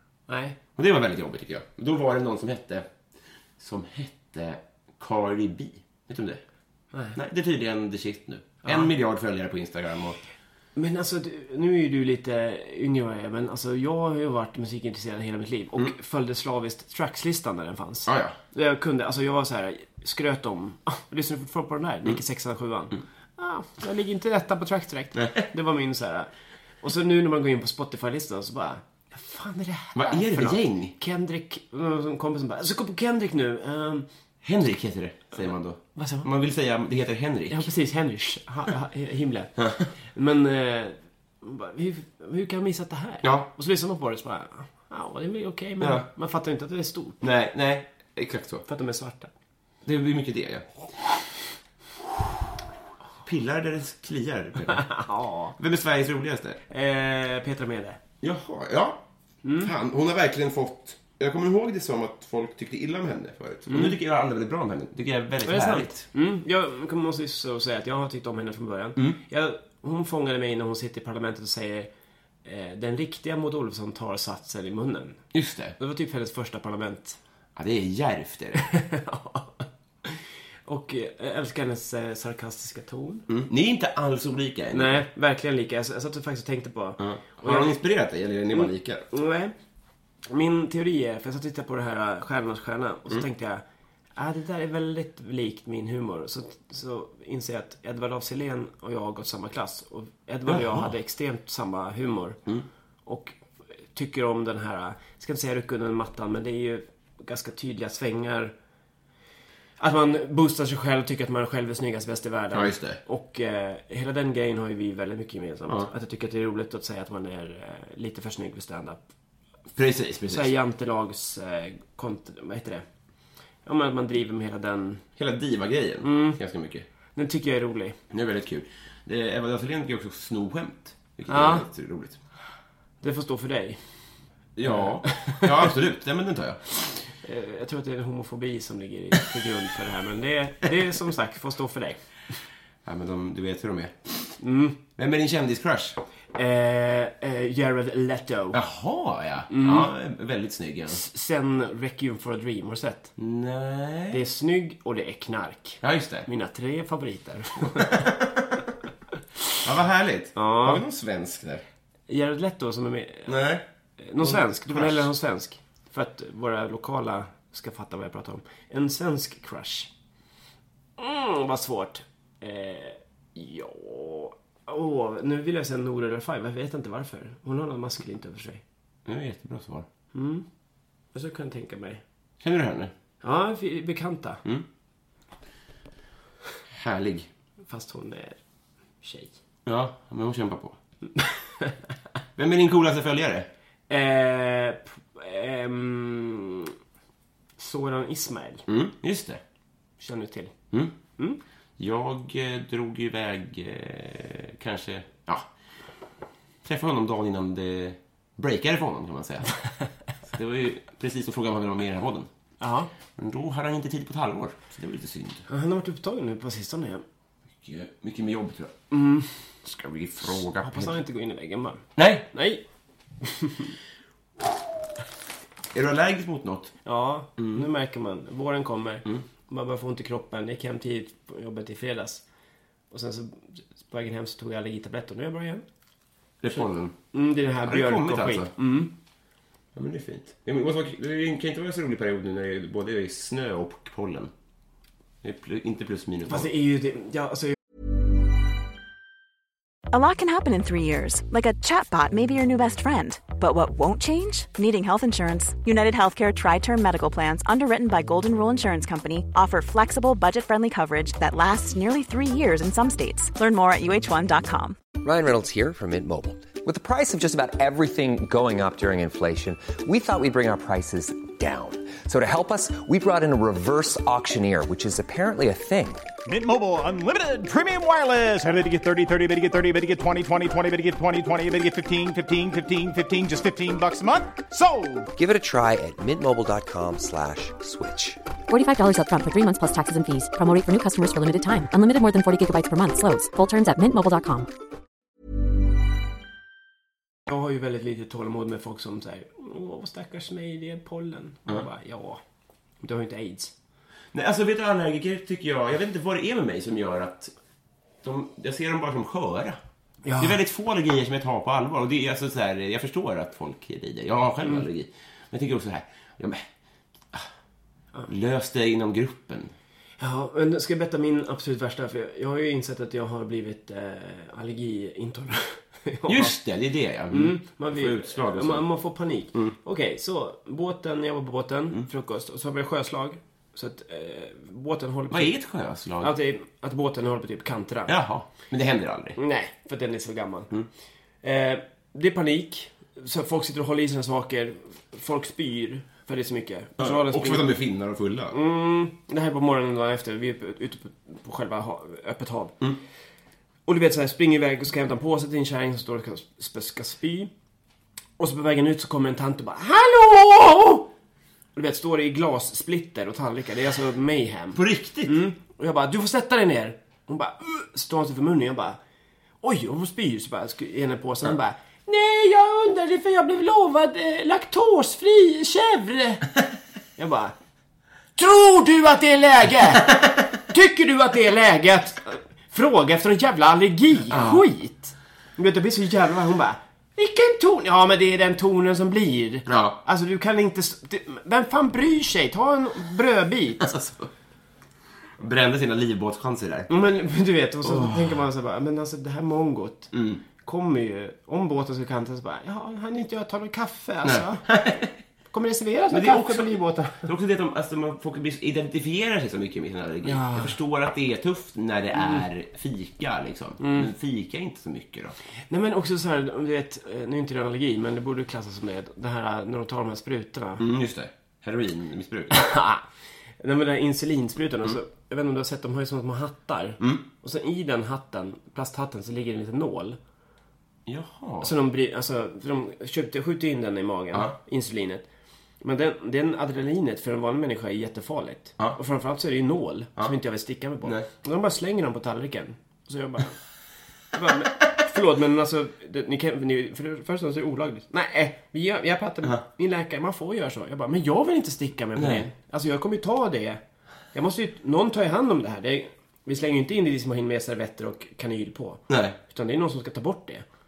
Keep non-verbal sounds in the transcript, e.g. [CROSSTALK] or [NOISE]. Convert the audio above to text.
Nej. Och det var väldigt jobbigt tycker jag. Då var det någon som hette, som hette Cardi B. Vet du om det Nej. Nej, det är tydligen the shit nu. En miljard följare på Instagram och... Men alltså, du- nu är ju du lite yngre än vad jag är, men alltså jag har ju varit musikintresserad hela mitt liv och följde slaviskt trackslistan när den fanns. Mm. Ah, Ja, ja. Jag kunde, alltså jag var så här, skröt om, [LAUGHS] ah, jag lyssnar fortfarande på den där, Mm. ligger sexan, sjuan. Ah, jag ligger inte etta på track direkt. [LAUGHS] Det var min så här. Och så nu när man går in på Spotify-listan så bara, vad fan är det här Vad är det för något?" gäng? Kendrick, någon kompis som bara, alltså gå på Kendrick nu. Ehm, Henrik heter det, säger man då. vad sa man? Man vill säga, det heter Henrik. Ja, precis. Henrys ha- [LAUGHS] ha- himla. Men eh, bara, hur, hur kan jag missa det här? Ja. Och så lyssnar man på det och så bara, "Ah, ja, det är väl okej, men Ja. man fattar ju inte att det är stort. Nej, nej. Exakt så. För att de är svarta. Det blir mycket det, ja. Pillar där det kliar, Peter. Ja. [LAUGHS] Vem är Sveriges roligaste? Eh, Petra Mede. Jaha, ja. Fan, hon har verkligen fått... Jag kommer ihåg det som att folk tyckte illa om henne förut. Och nu tycker jag alla väldigt bra om henne. tycker jag Mm. är väldigt Är det härligt. sant? Mm, jag kommer- måste ju så säga att jag har tyckt om henne från början. Jag, hon fångade mig när hon sitter i parlamentet och säger eh, den riktiga Maud Olofsson tar satsen i munnen. Just det. Det var typ hennes första parlament. [LAUGHS] Ja, det är djärvt, det är det. Och eh, jag älskar hennes eh, sarkastiska ton. Mm. Ni är inte alls olika än. Nej, verkligen lika. Jag, s- jag satt och faktiskt och tänkte på. Ja. Har hon inspirerat dig, eller är ni bara lika? Nej. Min teori är, för jag satt och tittade på det här äh, Stjärnornas stjärna och så Mm. tänkte jag Ah, det där är väldigt likt min humor. Så, så inser jag att Edvard af Sillén och jag har gått samma klass. Och Edvard och jag hade extremt samma humor. Mm. Och tycker om den här, jag ska inte säga ryck under mattan, men det är ju ganska tydliga svängar. Att man boostar sig själv, tycker att man själv är snyggast, bäst i världen. Ja, just det. Och eh, hela den grejen har ju vi väldigt mycket gemensamt. Att jag tycker att det är roligt att säga att man är eh, lite för snygg för stand-up. Precis, Så här precis. jantelags... Eh, kont- vad heter det? Ja, men att man driver med hela den. Hela diva-grejen, ganska mycket. Den tycker jag är rolig. Det är väldigt kul. Det- Eva Dahlén tycker också sno skämt. Vilket Ja. är väldigt roligt. Det får stå för dig. Ja, Eh, ja absolut. Nej, men den tar jag. Eh, jag tror att det är en homofobi som ligger i- till grund för det här. Men det, det är som sagt, får stå för dig. Ja, men de, du vet hur de är. Vem är din kändiscrush? Eh, eh, Jared Leto. Jaha, ja. ja Mm. väldigt snygg. Ja. Sen Requiem for a Dream, har du sett? Nej. Det är snygg och det är knark. Ja, just det. Mina tre favoriter. [LAUGHS] Ja, vad härligt. Har vi någon svensk där? Jared Leto som är med. Nej. Någon svensk? Du får crush. hellre någon svensk. För att våra lokala ska fatta vad jag pratar om. En svensk crush. Mm, vad svårt. Eh, ja... Åh, nu vill jag säga Noora Refai. Jag vet inte varför. Hon har något maskulint över sig. Det var ett jättebra svar. Men så kan jag tänka mig. Känner du henne? Ja, vi är bekanta. Härlig. Fast hon är tjej. [LAUGHS] Ja, men hon kämpar på. Vem är din coolaste följare? Eh, p- ehm, Soran Ismail. Mm, just det. Känner du till? Jag eh, drog ju iväg eh, kanske... Ja. Träffade honom dagen innan det breakade för honom, kan man [LAUGHS] säga. Så det var ju precis att fråga om han ville vara med i den här podden. Ja. Men då hade han inte tid på ett halvår, så det var lite synd. Han har varit upptagen nu på sistone. igen. Mycket, mycket med jobb, tror jag. Mm. Ska vi fråga Hoppas han inte går in i väggen bara. Nej! Nej! Är du allergisk mot något? Ja, Mm. nu märker man. Våren kommer. Man bara får ont i kroppen. Jag gick hem tidigt på jobbet i fredags. Och sen så på vägen hem så tog jag allergitabletter. Nu är jag bra igen. Det är pollen. Mm, det är den här Har det björk kommit och skit. alltså? Ja, men det är fint. Det måste vara- det kan inte vara en så rolig period nu när det är både snö och pollen. Det är pl- inte plus minus. Fast det är ju... Det, ja, alltså, A lot can happen in three years, like a chatbot may be your new best friend. But what won't change? Needing health insurance. United Healthcare Tri Term Medical Plans, underwritten by Golden Rule Insurance Company, offer flexible, budget friendly coverage that lasts nearly three years in some states. Learn more at uh1.com. Ryan Reynolds here from Mint Mobile. With the price of just about everything going up during inflation, we thought we'd bring our prices down. So to help us, we brought in a reverse auctioneer, which is apparently a thing. Mint Mobile unlimited premium wireless. Ready to get 30, 30, bit to get 30, bit to get 20, 20, 20, bit to get 20, 20, bit to get 15, 15, 15, 15 just 15 bucks a month. So, Give it a try at mintmobile.com slash switch. $45 upfront for three months plus taxes and fees. Promo rate for new customers for limited time. Unlimited more than 40 gigabytes per month. Slows. Full terms at mintmobile.com. Jag har ju väldigt lite tålamod med folk som säger Åh, stackars mig, det är pollen. Och Jag bara, ja. Du har ju inte aids. Nej, alltså vet du, allergiker tycker jag... Jag vet inte vad det är med mig som gör att... De, jag ser dem bara som sköra. Ja. Det är väldigt få allergier som jag tar på allvar. Och det är alltså så här, jag förstår att folk lider. Jag har själv Mm. allergi. Men jag tycker också så här... Ja, men, ah, lös det inom gruppen. Ja, men ska jag berätta min absolut värsta? För jag, jag har ju insett att jag har blivit eh, allergiintolerant. [LAUGHS] Ja. Just det, det är det ja. Mm. Mm, man, Få vill, utslag och så. Mm. man, man får panik. Okej, så båten, jag var på båten, frukost. Och så har vi sjöslag. Så att eh, båten håller på... Vad är ett sjöslag? Att, det- att båten håller på typ kantra. Jaha, men det händer aldrig. Nej, för att den är så gammal. Mm. Eh, det är panik. Så folk sitter och håller i sina saker. Folk spyr. För det är så mycket. Personalen Och för springer- att de är finnar och fulla. Mm, det här är på morgonen dagen efter. Vi är uppe- ute på, på själva ha, öppet hav. Och du vet så här, springer iväg och ska hämta en påse till en kärring som står och ska, sp- ska spy. Och så på vägen ut så kommer en tant och bara HALLÅ! Och du vet, står det i glassplitter och tallrikar. Det är alltså mayhem. På riktigt? Och jag bara, du får sätta dig ner. Hon bara, "Ugh", så tar hon sig för munnen. Jag bara, oj, hon spyr. Så bara, ska- ger henne påsen. Hon bara, nej jag undrade för jag blev lovad eh, laktosfri chèvre. jag bara, tror du att det är läge? Tycker du att det är läge att eh, fråga efter en jävla allergiskit? Du vet, jag blir så jävla... Hon bara, vilken ton? Ja, men det är den tonen som blir. Ja. Alltså du kan inte... s- det- Vem fan bryr sig? Ta en brödbit. Alltså, brände sina livbåtschanser där. Men [LAUGHS] du vet, och så tänker man så här bara, men alltså det här mongot Mm. kommer ju, om båten skulle kantas så bara, ja, han inte jag ta någon kaffe [LAUGHS] alltså. kommer det serveras någon det är kaffe också- [LAUGHS] på livbåten? Det är också det att de, alltså, man, folk identifierar sig så mycket med sin allergi. Ja. Mm. Jag förstår att det är tufft när det är fika, liksom. Men fika är inte så mycket då. Nej men också så här, du vet, eh, nu är inte det en allergi, men det borde klassas som det, det här eh, när de tar de här sprutorna. Mm, just det. Heroinmissbruk. [LAUGHS] Nej men den här insulinsprutan, Mm. alltså, jag vet inte om du har sett, de har ju såna små hattar. Och så i den hatten, plasthatten, så ligger en liten nål. Jaha. Så de, bry, alltså, för de köpte, skjuter in den i magen, Ja. insulinet. Men den, den adrenalinet för en vanlig människa är jättefarligt. Ja. Och framförallt så är det ju nål som inte jag vill sticka mig på. Nej. Och de bara slänger dem på tallriken. Så jag bara... jag bara men, förlåt men alltså, det, ni kan, ni, för det första så är det olagligt. Nej, eh, vi gör, jag pratade med min läkare, man får göra så. Jag bara, men jag vill inte sticka mig på Nej. det. Alltså jag kommer ju ta det. Jag måste ju, någon tar ju hand om det här. Det, vi slänger ju inte in det i som har in med servetter och kanyl på. Nej. Utan det är någon som ska ta bort det.